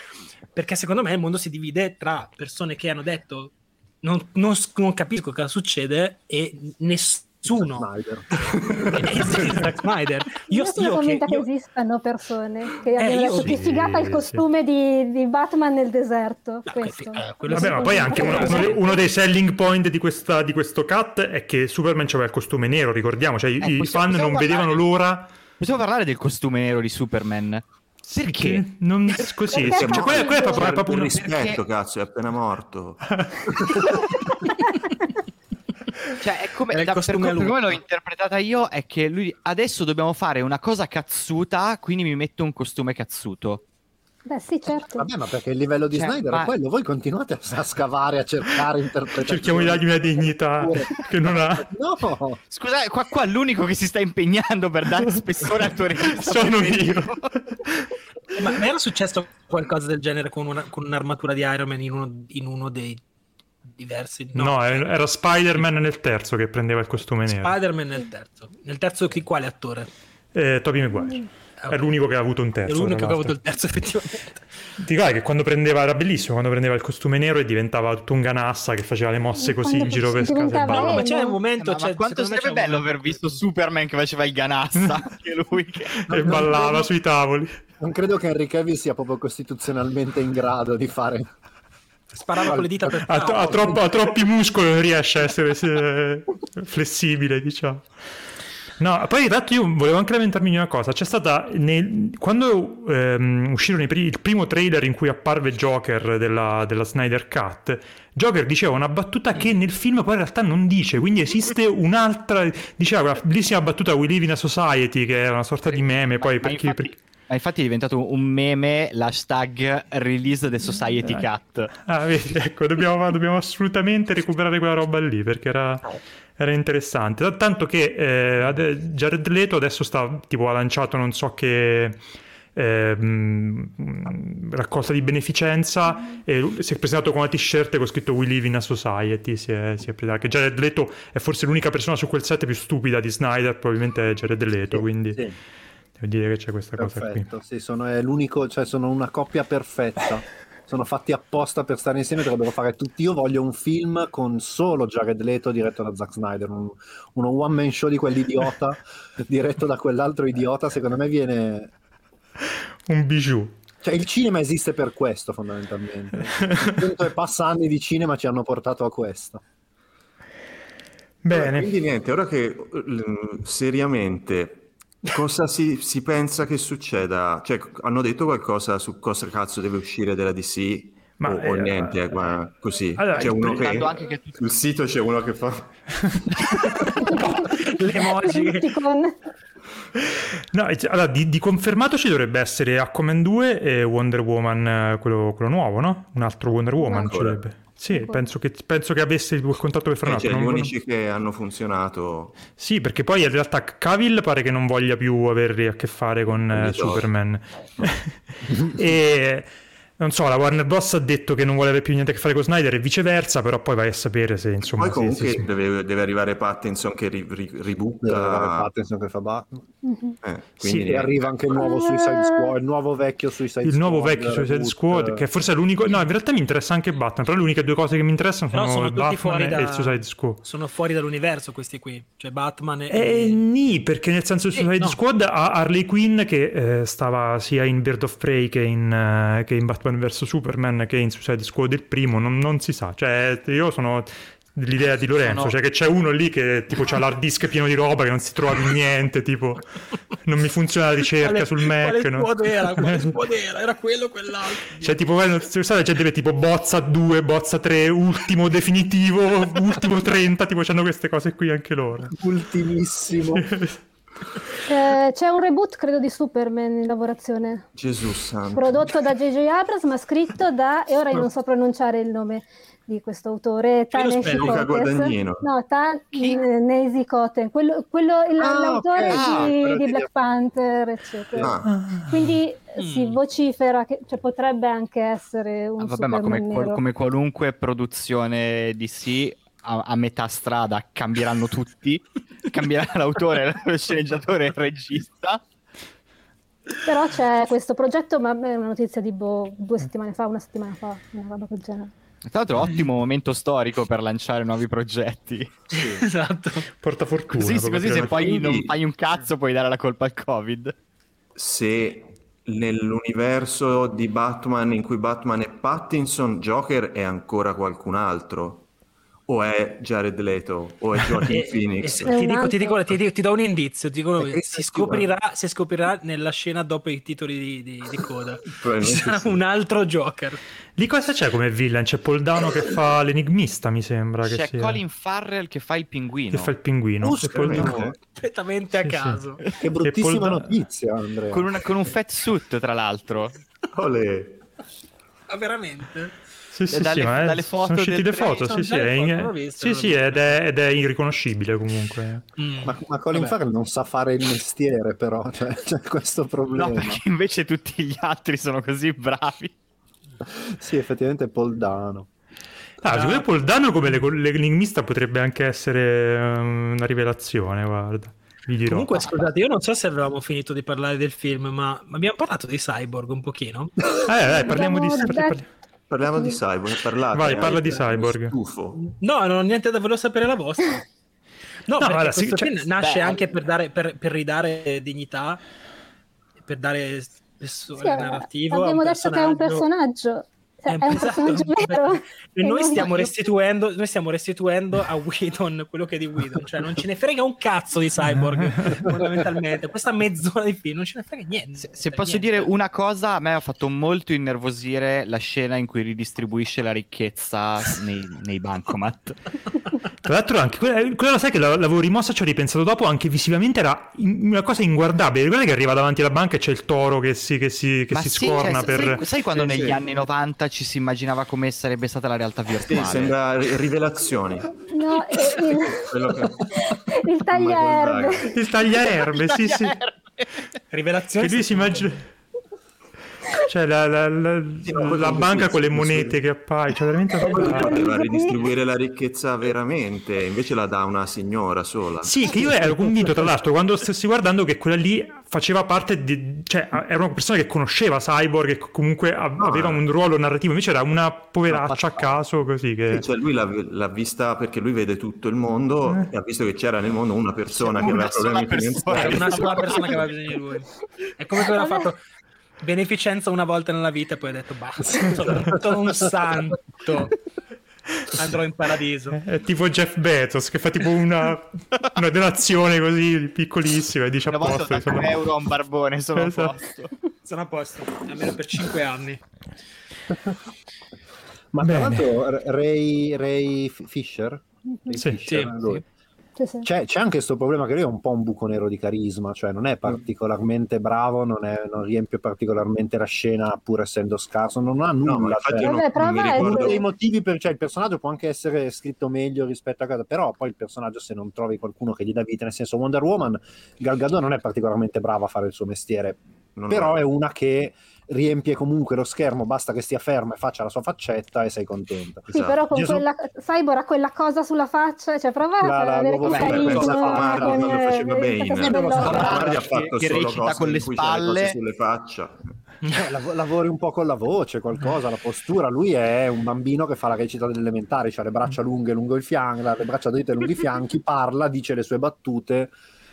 Perché secondo me il mondo si divide tra persone che hanno detto non, non, non capisco cosa succede e nessuno. Snyder. Eh, Zack Snyder. Io, Io sono che, convinta che, io- esistano persone che abbiano io detto che sì, figata il sì. costume di, di Batman nel deserto. No, questo. que- eh, Vabbè, ma poi anche uno, uno dei, uno dei selling point di, questa, di questo cut è che Superman aveva il costume nero, ricordiamo, cioè i- Eh, i possiamo- fan non possiamo vedevano parlare- l'ora Possiamo parlare del costume nero di Superman? Perché? non così, Perché cioè, quella, quella è proprio, è proprio una- rispetto, cazzo, è appena morto. Cioè, è come, il da- per, come lupo. l'ho interpretata io, è che lui adesso dobbiamo fare una cosa cazzuta, quindi mi metto un costume cazzuto. Beh, sì, certo. Vabbè, ma perché il livello di Cioè, Snyder ma- è quello. Voi continuate a, a scavare, a cercare interpretazioni. cerchiamo di dargli una dignità che non ha. No, Scusate, qua, qua l'unico che si sta impegnando per dare spessore al tuo regista Sono io. Ma ma era successo qualcosa del genere con, una- con un'armatura di Iron Man in uno, in uno dei diversi? No, era era Spider-Man nel terzo che prendeva il costume nero. Spider-Man nel terzo. Nel terzo di quale attore? Eh, Tobey Maguire. Ah, È l'unico che ha avuto un terzo. È l'unico che ha avuto il terzo, effettivamente. Ti ricordi che quando prendeva, era bellissimo, quando prendeva il costume nero e diventava tutto un ganassa che faceva le mosse così in Quando giro per e ballava. No, ma c'è un Eh, momento. ma, cioè, ma quanto sarebbe un bello aver visto Superman che faceva il ganassa, anche lui. Che... E ballava sui tavoli. non credo che Henry Cavill sia proprio costituzionalmente in grado di fare. Sparava con le dita per Ha, terra. ha troppo- ha troppi muscoli, non riesce a essere eh, flessibile, diciamo. No, poi in realtà io volevo anche lamentarmi di una cosa. C'è stata nel- quando ehm, uscirono i pri- il primo trailer in cui apparve Joker della, della Snyder Cut, Joker diceva una battuta che nel film poi in realtà non dice, quindi esiste un'altra, diceva quella bellissima battuta We live in a society che è una sorta di meme, poi Ma per chi- infatti, per- ma infatti è diventato un meme l'hashtag release the society Eh. cat. Ah, vedi, ecco, dobbiamo, dobbiamo assolutamente recuperare quella roba lì perché era, era interessante. Tanto che eh, Jared Leto adesso sta, tipo, ha lanciato non so che ehm, raccolta di beneficenza e si è presentato con una t-shirt con scritto We live in a society. Si è, si è presentato. Che Jared Leto è forse l'unica persona su quel set più stupida di Snyder, probabilmente è Jared Leto. quindi Sì, devo dire che c'è questa cosa qui. perfetto. Sì, sono, è l'unico, cioè sono una coppia perfetta. Sono fatti apposta per stare insieme, dovrebbero fare tutti. Io voglio un film con solo Jared Leto diretto da Zack Snyder, un- uno one man show di quell'idiota diretto da quell'altro idiota. Secondo me viene. Un bijou. Cioè, il cinema esiste per questo, fondamentalmente. Cento e passa anni di cinema ci hanno portato a questo. Bene. Quindi niente, ora che eh, seriamente cosa si, si pensa che succeda? Cioè, hanno detto qualcosa su cosa cazzo deve uscire della DC? Ma, o, o eh, niente, guarda, così. allora, c'è uno che, anche che tu- sul sito c'è uno che fa Le emoji. No, allora, di, di confermato ci dovrebbe essere Aquaman 2 e Wonder Woman, eh, quello, quello nuovo, no? Un altro Wonder Woman ci dovrebbe. Sì, penso che, penso che avesse il contratto per fare un cioè, gli non- unici che hanno funzionato. Sì, perché poi in realtà Cavill pare che non voglia più avere a che fare con eh, Di Thor. Superman. e non so, la Warner Bros. ha detto che non vuole avere più niente a che fare con Snyder e viceversa, però poi vai a sapere se insomma... Poi comunque sì, sì, sì. Deve, deve arrivare Pattinson che ri, ri, ributta... Deve arrivare Pattinson che fa Batman. Mhm. Eh, Sì, quindi E arriva anche il nuovo Suicide Squad, il nuovo vecchio Suicide Il Squad. nuovo vecchio Suicide reboot, Squad, che forse è l'unico... No, in realtà mi interessa anche Batman, però le uniche due cose che mi interessano sono, sono Batman da... e il Suicide Squad. Sono fuori dall'universo questi qui. Cioè Batman e... Eh, nì, perché nel senso il Eh, Suicide no. Squad ha Harley Quinn che eh, stava sia in Bird of Prey che in, eh, che in Batman vs Superman che in Suicide Squad il primo, non, non si sa. Cioè, io sono dell'idea di Lorenzo, Sono- cioè che c'è uno lì che tipo c'ha l'hard disk pieno di roba che non si trova più niente, tipo non mi funziona la ricerca Quale- sul Mac. Quale no? squad era? Quale squad era? Era quello quell'altro? Cioè, tipo, sai, c'è deve tipo bozza 2, bozza 3, ultimo definitivo, ultimo 30, tipo c'hanno queste cose qui anche loro. Ultimissimo. Eh, c'è un reboot, credo, di Superman in lavorazione. Gesù santo. Prodotto da J.J. Abrams, ma scritto da... E ora io non so pronunciare il nome di questo autore, Taneshi. Guadagnino. No, Tanesi Koten, quello, quello il- Ah, l'autore ok. Ah, di, quello di di- Black Panther, eccetera. Ah, Quindi Mm. si vocifera che cioè, potrebbe anche essere un Ah, vabbè, ma come, qual- come qualunque produzione DC, a, a metà strada cambieranno tutti. Cambierà l'autore, lo sceneggiatore e il regista. Però c'è questo progetto, ma è una notizia di boh, due settimane fa, una settimana fa, una roba del genere. Tra l'altro, ottimo momento storico per lanciare nuovi progetti. Esatto. Porta fortuna. Così, così se poi Quindi- non fai un cazzo, puoi dare la colpa al Covid. se nell'universo di Batman in cui Batman è Pattinson, Joker è ancora qualcun altro? O è Jared Leto? O è Joaquin E- e Phoenix? ti, dico, ti, dico- ti dico- ti do un indizio, ti dico- si, scoprirà, si scoprirà nella scena dopo i titoli di, di- di coda. Ci sarà sì. un altro Joker. Lì cosa c'è come villain? C'è Paul Dano che fa l'enigmista, mi sembra. Che C'è sia- Colin Farrell che fa il pinguino. che fa il pinguino. Oh, E veramente? Completamente a Sì, sì. caso. Che bruttissima Da- notizia, Andrea. Con, una- con un fat suit, tra l'altro. Olè. Ah, veramente? Sì, sì, Dalle- sì, dalle foto sono uscite le foto, sì, sì, è, foto, in- visto, sì, sì, ed è, ed è irriconoscibile comunque. Mm. Ma, ma Colin Vabbè. Farrell non sa fare il mestiere, però cioè, c'è questo problema. No, perché invece tutti gli altri sono così bravi. Sì, effettivamente è Paul Dano. Ah, secondo me Paul Dano come le- l'enigmista potrebbe anche essere um, una rivelazione, guarda. Vi dirò. Comunque, scusate, io non so se avevamo finito di parlare del film, ma ma abbiamo parlato di Cyborg un pochino. Eh, dai, parliamo di... Parli- detto- Parliamo di Cyborg, parlate. Vai, eh. parla di Cyborg. Stufo. No, non ho niente da voler sapere la vostra. No, perché guarda, sì, cioè- nasce beh, anche per, dare, per, per ridare dignità, per dare spessore Sì, narrativo. abbiamo detto che è un personaggio. Cioè, è un esatto, personaggio vero. E noi stiamo, restituendo, noi stiamo restituendo a Whedon quello che è di Whedon, cioè non ce ne frega un cazzo di Cyborg, fondamentalmente. Questa mezz'ora di film non ce ne frega niente. Se, se posso Niente. dire una cosa, a me ha fatto molto innervosire la scena in cui ridistribuisce la ricchezza nei, nei bancomat. Tra l'altro anche quella, quella sai che la- l'avevo rimossa, ci ho ripensato dopo, anche visivamente era in- una cosa inguardabile. Guarda che arriva davanti alla banca e c'è il toro che si, che si, che Ma si sì, scorna cioè, per... sai, sai quando Sì, negli sì. anni 90 ci si immaginava come sarebbe stata la realtà Sì, virtuale? sembra ri- rivelazioni. No, eh, il, Quello che- il tagliaerbe. Il tagliaerbe, sì, sì. Rivelazione Che lui si immagina... Cioè la, la- la- Sì, la banca sì, con le sì, monete sì. che appaiono, cioè veramente... Poteva ridistribuire la ricchezza veramente, invece la dà una signora sola. Sì, che io ero convinto, tra l'altro, quando stessi guardando che quella lì faceva parte di... cioè, era una persona che conosceva Cyborg e comunque a- No, aveva eh. un ruolo narrativo, invece era una poveraccia a caso così che... Sì, cioè lui l'ha, l'ha vista perché lui vede tutto il mondo e ha visto che c'era nel mondo una persona che Una aveva problemi finanziari. Una sola persona che aveva bisogno di lui. È come che aveva fatto beneficenza una volta nella vita e poi ha detto basta, sono, sono un santo. Andrò in paradiso. È tipo Jeff Bezos che fa tipo una, una donazione così piccolissima e dice a Una volta posto. un insomma. euro a un barbone, sono a Esatto. posto. Sono a posto, almeno per 5 anni. Ma tra Bene. l'altro R- Ray, Ray Fisher? Ray Sì, Fisher, sì, sì. Sì, sì. C'è, c'è anche questo problema che lui è un po' un buco nero di carisma, cioè non è particolarmente bravo, non, è- non riempie particolarmente la scena pur essendo scarso, non ha No, ma nulla. infatti cioè, io non, Vabbè, non a uno ricordo... dei motivi per cioè il personaggio può anche essere scritto meglio rispetto a cosa, però poi il personaggio se non trovi qualcuno che gli dà vita, nel senso Wonder Woman, Gal Gadot non è particolarmente brava a fare il suo mestiere, non- però è una che riempie comunque lo schermo, basta che stia fermo e faccia la sua faccetta e sei contento. Sì, però con Gesù- quella Cyborg ha quella cosa sulla faccia, cioè prova La- a la- avere l'uovo questa verde, Beh, pensa a ritmo, Mardi con, quando eh, faceva Bane. Eh, Mardi ha che- fatto che solo recita cose con le spalle. sulle faccia. Eh, lav- lavori un po' con la voce, qualcosa, la postura. Lui è un bambino che fa la recita delle elementari, ha le braccia lunghe lungo il fianco, le braccia dritte lungo i fianchi, parla, dice le sue battute,